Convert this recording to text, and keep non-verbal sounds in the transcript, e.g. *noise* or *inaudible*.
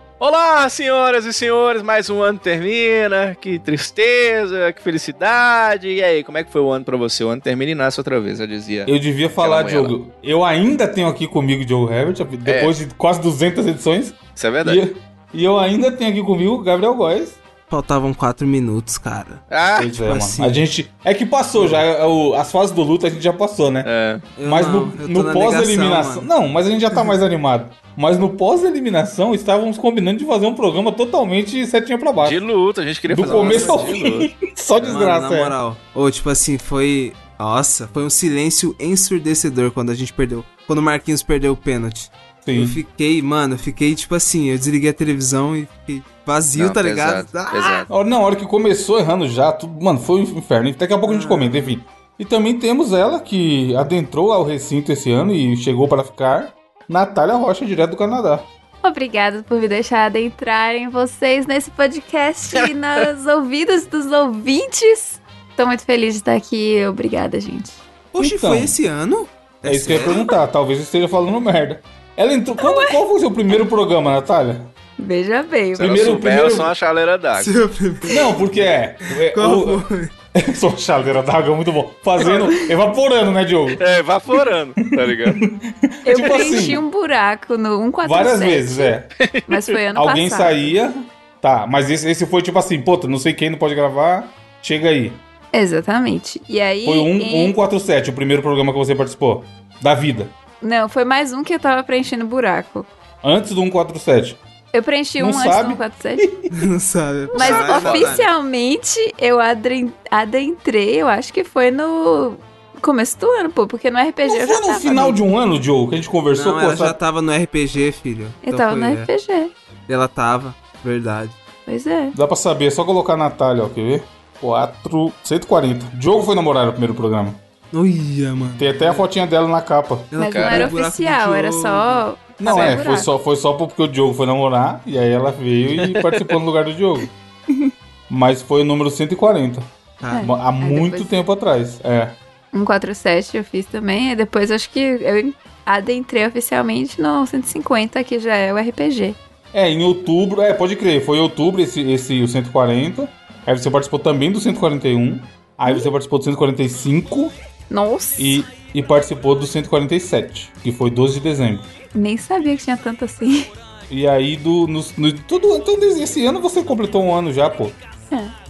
Olá, senhoras e senhores, mais um ano termina. Que tristeza, que felicidade. E aí, como é que foi o ano pra você? O ano termina e nasce outra vez, eu dizia. Eu devia falar, Aquela manhã Diogo. Eu ainda tenho aqui comigo o Diogo Herbert, depois de quase 200 edições. Isso é E verdade. eu, e eu ainda tenho aqui comigo o Gabriel Góes. Faltavam quatro minutos, cara. Ah, Pois é, mano. assim. A gente. É que passou já. é o- as fases do luto a gente já passou, né? é. Eu mas no, não, eu tô no na pós-eliminação. negação, mano. Não, mas a gente já tá mais animado. Mas no pós-eliminação estávamos combinando de fazer um programa totalmente setinha pra baixo. de luta, a gente queria Do fazer uma começo nossa ao de luta. *laughs* fim. Só desgraça, Mano, na é. moral. Ou, tipo assim, foi. Nossa, foi um silêncio ensurdecedor quando a gente perdeu. Quando o Marquinhos perdeu o pênalti. Sim. Eu fiquei, mano, eu fiquei, tipo assim, eu desliguei a televisão e fiquei vazio, Não, tá pesado, ligado? Ah! pesado. A hora- Na hora que começou errando já, tudo, mano, foi um inferno. Daqui a pouco Ah. a gente comenta, enfim. E também temos ela que adentrou ao recinto esse ano e chegou para ficar, Natália Rocha, direto do Canadá. Obrigada por me deixar adentrarem vocês nesse podcast *laughs* e nos ouvidos dos ouvintes. Tô muito feliz de estar aqui. Obrigada, gente. Ah, Poxa, Então. foi esse ano? É isso que eu ia sério? perguntar, talvez eu esteja falando merda. Ela entrou. Quando, qual foi o seu primeiro programa, *laughs* Natália? Veja bem. Se ela Primeiro- souber, primeiro- eu sou uma *laughs* chaleira d'água. Seu primeiro- Não, porque é. é Qual o- foi? Sou uma chaleira d'água, muito bom. *laughs* Fazendo. evaporando, né, Diogo? É, evaporando, tá ligado? Eu tipo preenchi assim, um buraco no 147. Várias vezes, é. Mas foi né? ano Alguém passado. saía. Tá, mas esse, esse foi tipo assim, puta, não sei quem não pode gravar. Chega aí. Exatamente. E aí. Foi um, em- 147, o primeiro programa que você participou. Da vida. Não, foi mais um que eu tava preenchendo buraco. Antes do 147. Eu preenchi Não um antes sabe? do *laughs* 147. Não sabe. Mas Ah, é verdade. oficialmente eu adren- adentrei, eu acho que foi no começo do ano, pô, porque no RPG Não eu já foi no tava. final de um ano, Diogo, que a gente conversou Não, pô, ela essa- já tava no RPG, filho. Eu Então tava foi, no é. RPG. Ela tava, verdade. Pois é. Dá pra saber, é só colocar a Natália, ó, quer ver? 4. 140. Diogo foi namorar no primeiro programa. Olha, mano. Tem até a fotinha dela na capa. Ela Mas cara, não caiu era no buraco do oficial, era Diogo. só. Não, fazer é, buraco. foi só, foi só porque o Diogo foi namorar e aí ela veio *laughs* e participou no lugar do Diogo. Mas foi o número 140. Cara, mo- Há É. aí muito depois- tempo atrás. É. 147 eu fiz também, e depois acho que eu adentrei oficialmente no 150, que já é o RPG. É, em outubro. É, pode crer, foi em outubro esse, esse o 140. Aí você participou também do 141. Aí você participou do 145 Nossa! e, e participou do 147, que foi 12 de dezembro. Nem sabia que tinha tanto assim. *laughs* E aí, do, no, no- tudo, então desde esse ano você completou um ano já, pô.